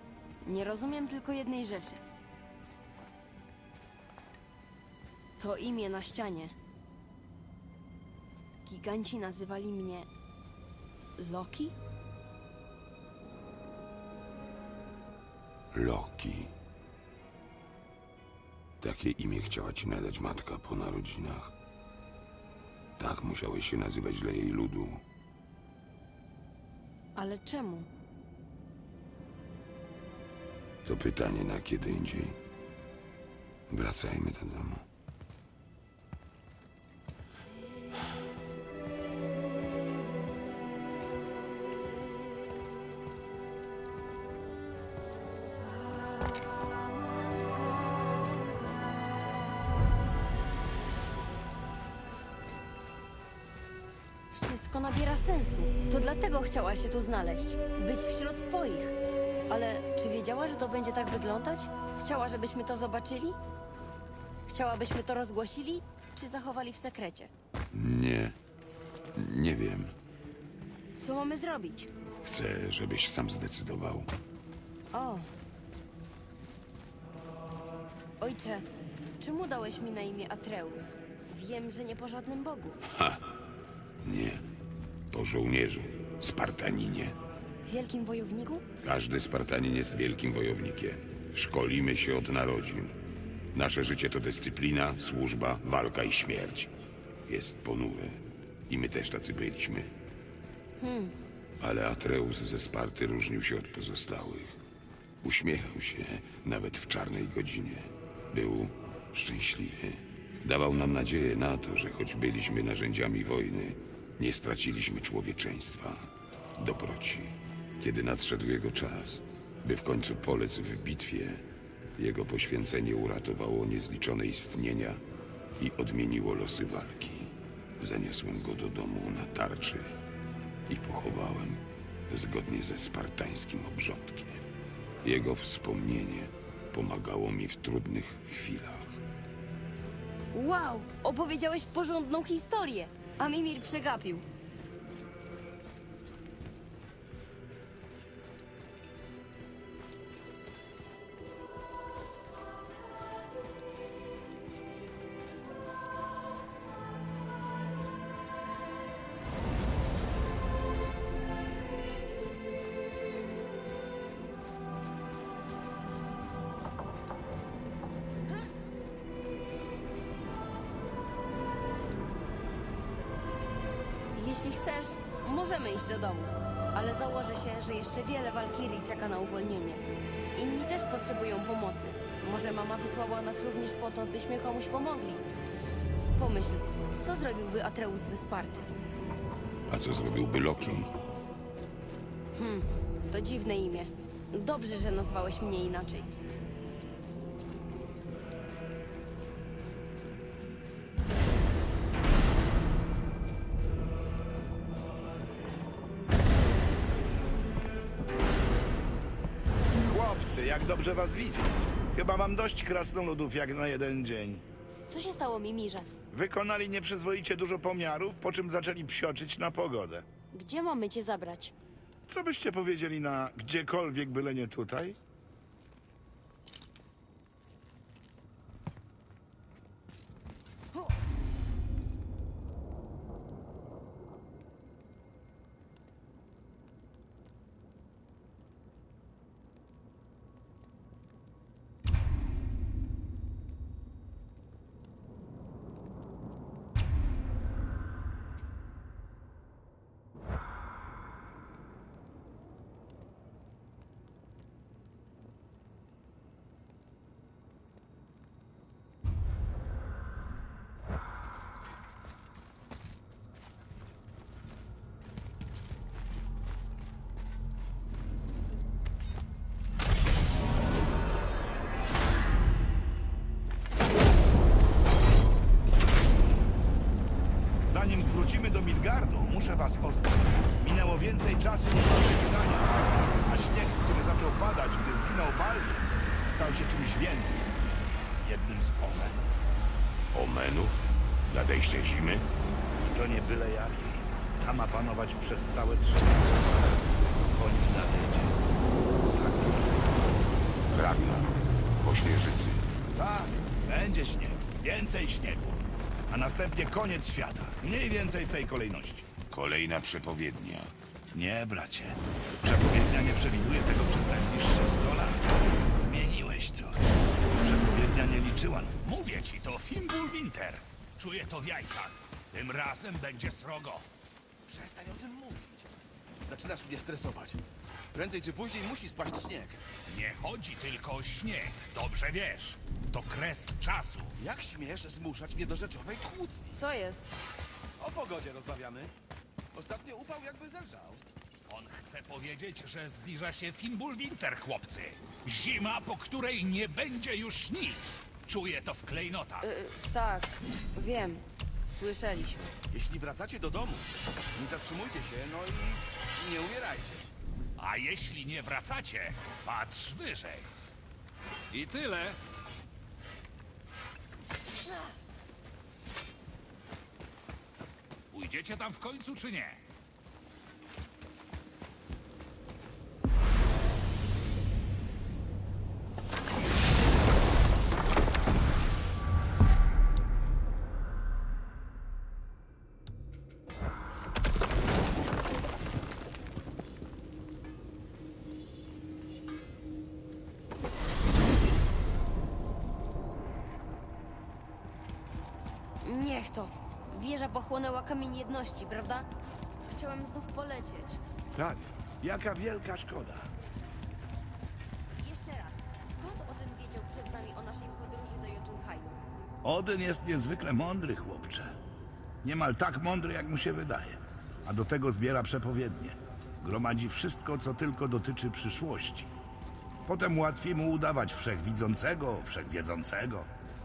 Nie rozumiem tylko jednej rzeczy. To imię na ścianie. Giganci nazywali mnie Loki? Loki. Takie imię chciała ci nadać matka po narodzinach. Tak musiałeś się nazywać dla jej ludu. Ale czemu? To pytanie na kiedy indziej. Wracajmy do domu. Chciała się tu znaleźć. Być wśród swoich. Ale czy wiedziała, że to będzie tak wyglądać? Chciała, żebyśmy to zobaczyli? Chciałabyśmy to rozgłosili? Czy zachowali w sekrecie? Nie. Nie wiem. Co mamy zrobić? Chcę, żebyś sam zdecydował. O. Ojcze, czemu dałeś mi na imię Atreus? Wiem, że nie po żadnym bogu. Nie. Po żołnierzu. Spartaninie. Wielkim wojowniku? Każdy Spartanin jest wielkim wojownikiem. Szkolimy się od narodzin. Nasze życie to dyscyplina, służba, walka i śmierć. Jest ponure. I my też tacy byliśmy. Ale Atreus ze Sparty różnił się od pozostałych. Uśmiechał się nawet w czarnej godzinie. Był szczęśliwy. Dawał nam nadzieję na to, że choć byliśmy narzędziami wojny, nie straciliśmy człowieczeństwa, dobroci. Kiedy nadszedł jego czas, by w końcu polec w bitwie, jego poświęcenie uratowało niezliczone istnienia i odmieniło losy walki. Zaniosłem go do domu na tarczy i pochowałem zgodnie ze spartańskim obrządkiem. Jego wspomnienie pomagało mi w trudnych chwilach. Wow! Opowiedziałeś porządną historię! A Mimir przegapił. Może mama wysłała nas również po to, byśmy komuś pomogli. Pomyśl, co zrobiłby Atreus ze Sparty? A co zrobiłby Loki? To dziwne imię. Dobrze, że nazwałeś mnie inaczej. Chłopcy, jak dobrze was widzieć. Chyba mam dość krasnoludów jak na jeden dzień. Co się stało, Mimirze? Wykonali nieprzyzwoicie dużo pomiarów, po czym zaczęli psioczyć na pogodę. Gdzie mamy cię zabrać? Co byście powiedzieli na gdziekolwiek, byle nie tutaj? Muszę was ostrzec. Minęło więcej czasu niż wasze wydania. A śnieg, który zaczął padać, gdy zginął Baldur, stał się czymś więcej. Jednym z omenów. Omenów? Nadejście zimy? I to nie byle jakiej. Ta ma panować przez całe trzy lata. Koniec nadejdzie. Ragnar. Ośnieżycy. Tak, będzie śnieg. Więcej śniegu. A następnie koniec świata. Mniej więcej w tej kolejności. Kolejna przepowiednia. Nie, bracie. Przepowiednia nie przewiduje tego przez najbliższe 100 lat. Zmieniłeś coś. Przepowiednia nie liczyła. Mówię ci, to Fimbul Winter. Czuję to w jajcach. Tym razem będzie srogo. Przestań o tym mówić. Zaczynasz mnie stresować. Prędzej czy później musi spaść śnieg. Nie chodzi tylko o śnieg. Dobrze wiesz. To kres czasu. Jak śmiesz zmuszać mnie do rzeczowej kłótni? Co jest? O pogodzie rozmawiamy. Ostatnio upał jakby zelżał. On chce powiedzieć, że zbliża się Fimbul Winter, chłopcy. Zima, po której nie będzie już nic. Czuję to w klejnotach. Y, tak, wiem. Słyszeliśmy. Jeśli wracacie do domu, nie zatrzymujcie się, no i nie umierajcie. A jeśli nie wracacie, patrz wyżej. I tyle. Pójdziecie tam w końcu, czy nie? Niech to. Wieża pochłonęła kamień jedności, prawda? Chciałem znów polecieć. Tak, jaka wielka szkoda. Jeszcze raz. Skąd Odyn wiedział przed nami o naszej podróży do Jotunheimu? Odyn jest niezwykle mądry, chłopcze. Niemal tak mądry, jak mu się wydaje. A do tego zbiera przepowiednie. Gromadzi wszystko, co tylko dotyczy przyszłości. Potem łatwiej mu udawać wszechwidzącego, wszechwiedzącego.